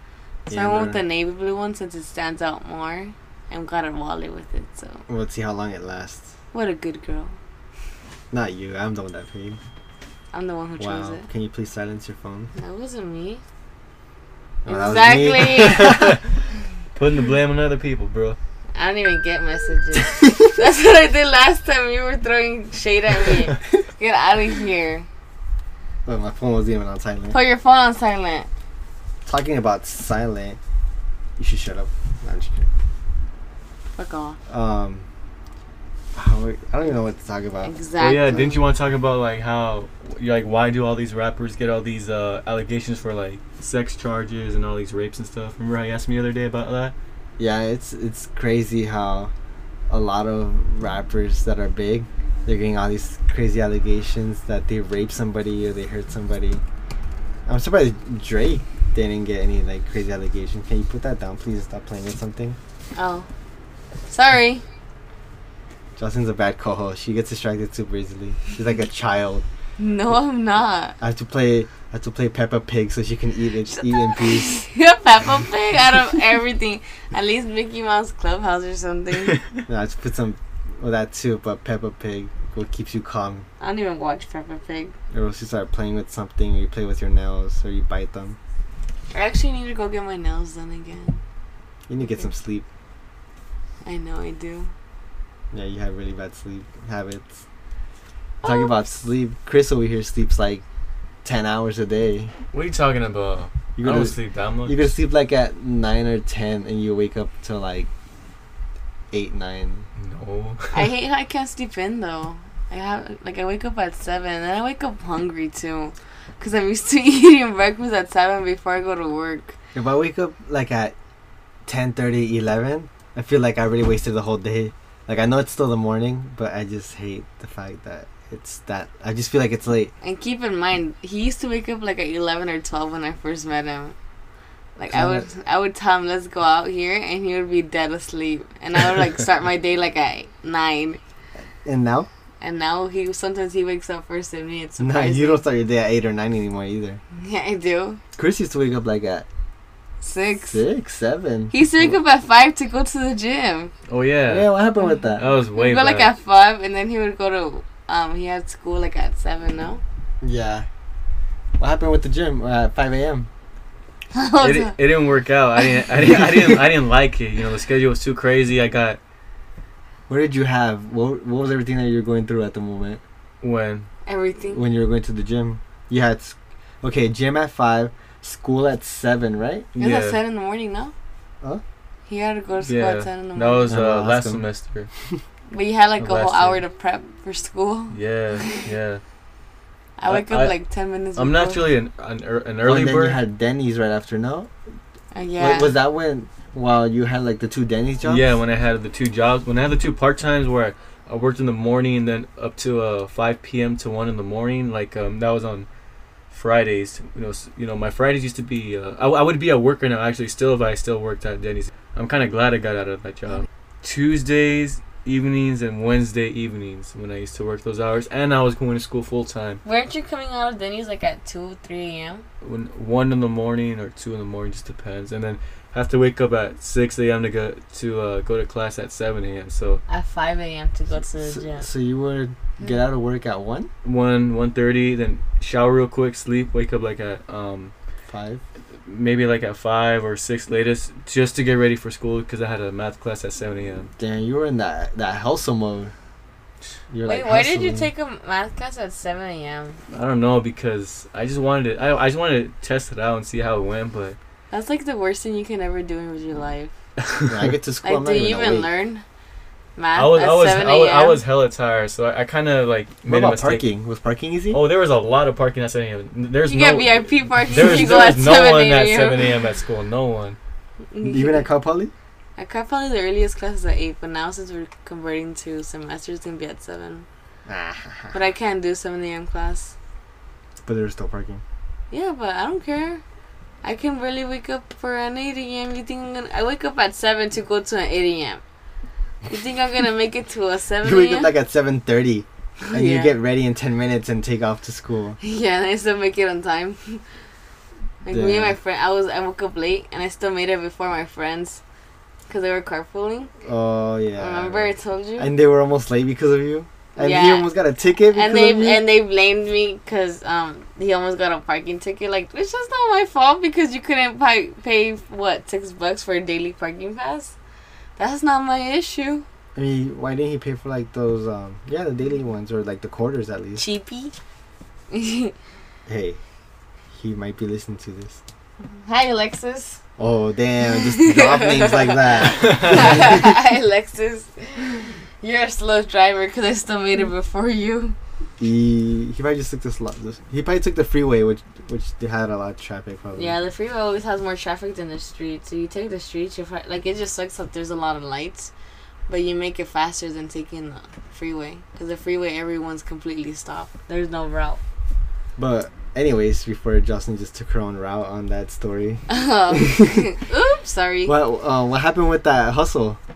So Yeah, I went with they're- the navy blue one since it stands out more, and got a wallet with it. So We'll see how long it lasts. what a good girl. Not you. I'm the one that paid. I'm the one who chose wow. it. Can you please silence your phone? That wasn't me. Oh, that was me. Exactly. Putting the blame on other people, bro. I don't even get messages. That's what I did last time. You were throwing shade at me. Get out of here. But my phone wasn't even on silent. Put your phone on silent. Talking about silent, you should shut up. No, I'm just kidding. Fuck off. Um, how, I don't even know what to talk about. Well, Exactly. Oh, yeah, didn't you want to talk about like how, like, why do all these rappers get all these uh, allegations for like sex charges and all these rapes and stuff? Remember how you asked me the other day about that? Yeah, it's it's crazy how a lot of rappers that are big, they're getting all these crazy allegations that they raped somebody or they hurt somebody. I'm surprised Drake didn't get any like crazy allegations. Can you put that down, please? Stop playing with something. Oh, sorry. Jocelyn's a bad co-host. She gets distracted super easily. She's like a child. No, I'm not. I have to play. I have to play Peppa Pig so she can eat it, eat in peace. Peppa Pig out of everything. At least Mickey Mouse Clubhouse or something. No, I have to put some well, that too, but Peppa Pig will keeps you calm. I don't even watch Peppa Pig. Or else you start playing with something, or you play with your nails, or you bite them. I actually need to go get my nails done again. You need to get some sleep. I know I do. Yeah, you have really bad sleep habits. Talking about sleep, Chris over here sleeps like ten hours a day. What are you talking about? You I go don't to sleep that much. you go to sleep like at nine or ten, and you wake up till like eight nine. No. I hate how I can't sleep in though. I have like I wake up at seven and I wake up hungry too, cause I'm used to eating breakfast at seven before I go to work. If I wake up like at 10, 11, I feel like I really wasted the whole day. Like I know it's still the morning, but I just hate the fact that it's that. I just feel like it's late. And keep in mind, he used to wake up like at eleven or twelve when I first met him. Like I would, I would tell him, "Let's go out here," and he would be dead asleep. And I would like start my day like at nine. And now, And now he sometimes he wakes up first than me. It's no, surprising. you don't start your day at eight or nine anymore either. Yeah, I do. Chris used to wake up like at Six. six, seven. He used to wake up at five to go to the gym. oh yeah. Oh. Yeah, what happened with that? That was way He'd go back. like at five, and then he would go to um he had school like at seven. No. Yeah. What happened with the gym uh, at 5 a.m.? it, di- it didn't work out. I didn't. I didn't. I didn't. I didn't like it. You know, the schedule was too crazy. I got What did you have? What, what was everything that you were going through at the moment when Everything. when you were going to the gym? You had, s- okay, gym at 5. school at seven, right? It was at Yeah. seven in the morning, no? Huh? He had to go to school Yeah. at seven in the That morning. was I'm gonna uh, ask last him. semester. but you had like the a whole last hour year. to prep for school. Yeah, yeah. I I- wake up I- like ten minutes. I'm not before. really an an, ear- an Oh, early and then bird. you had Denny's right after. No, Uh, Wa- yeah. was that when? While you had like the two Denny's jobs. Yeah, when I had the two jobs, when I had the two part times where I worked in the morning and then up to uh, 5 p.m. to 1 in the morning, like um, that was on Fridays. You know, s- you know, my Fridays used to be. Uh, I, I would be at work right now actually, still if I still worked at Denny's. I'm kind of glad I got out of that job. Tuesdays evenings and Wednesday evenings when I used to work those hours, and I was going to school full time. Weren't you coming out of Denny's like at two, three a.m.? When one in the morning or two in the morning just depends, and then have to wake up at 6 a.m. to go to uh, go to class at 7 a.m. So. At five a.m. to go to the So, gym. so you would get out of work at one, one one thirty, then shower real quick, sleep, wake up like at um five. maybe like at five or six latest, just to get ready for school because I had a math class at seven a.m. Damn, you were in that that hustle mode. You were, Wait, like, why did you hustling. take a math class at seven a.m.? I don't know because I just wanted to, I I just wanted to test it out and see how it went, but That's like the worst thing you can ever do in your life. When I get to school. Like, I'm do not you even, even awake. learn math I was at I was seven I was, a.m.? I was hella tired, so I, I kind of like What made a about mistake. parking? Was parking easy? Oh, there was a lot of parking at seven a.m. N- There's you no get VIP parking. there was, you there go at was no seven one a.m. at seven a.m. at school. No one. Even at Cal Poly? At Cal Poly, the earliest class is at 8, but now since we're converting to semesters, it's going to be at 7. But I can't do 7 a.m. class. But there was still parking. Yeah, but I don't care. I can barely wake up for an 8 a.m. You think I'm going to... I wake up at 7 to go to an 8 a.m. You think I'm going to make it to a 7 You wake up a.m.? like at seven thirty, and yeah. you get ready in ten minutes and take off to school. Yeah, and I still make it on time. like, me Damn. and my friend... I was... I woke up late, and I still made it before my friends. Because they were carpooling. Oh yeah. Remember I told you? And they were almost late because of you. And he Yeah. almost got a ticket because and they of you. and they blamed me because um he almost got a parking ticket. Like it's just not my fault because you couldn't pay, pay what six bucks for a daily parking pass. That's not my issue. I mean, why didn't he pay for like those? Um, yeah, the daily ones or like the quarters at least. Cheapy. Hey, he might be listening to this. Hi Alexis. Oh damn! Just drop names like that. Hi Alexis. You're a slow driver because I still made it before you. He he probably just took this lot. This, he probably took the freeway, which which they had a lot of traffic probably. Yeah, the freeway always has more traffic than the street. So you take the street, you fi- like it just sucks that there's a lot of lights, but you make it faster than taking the freeway because the freeway everyone's completely stopped. There's no route. But anyways, before Jocelyn just took her own route on that story. Um, Oops, sorry. What uh, what happened with that hustle?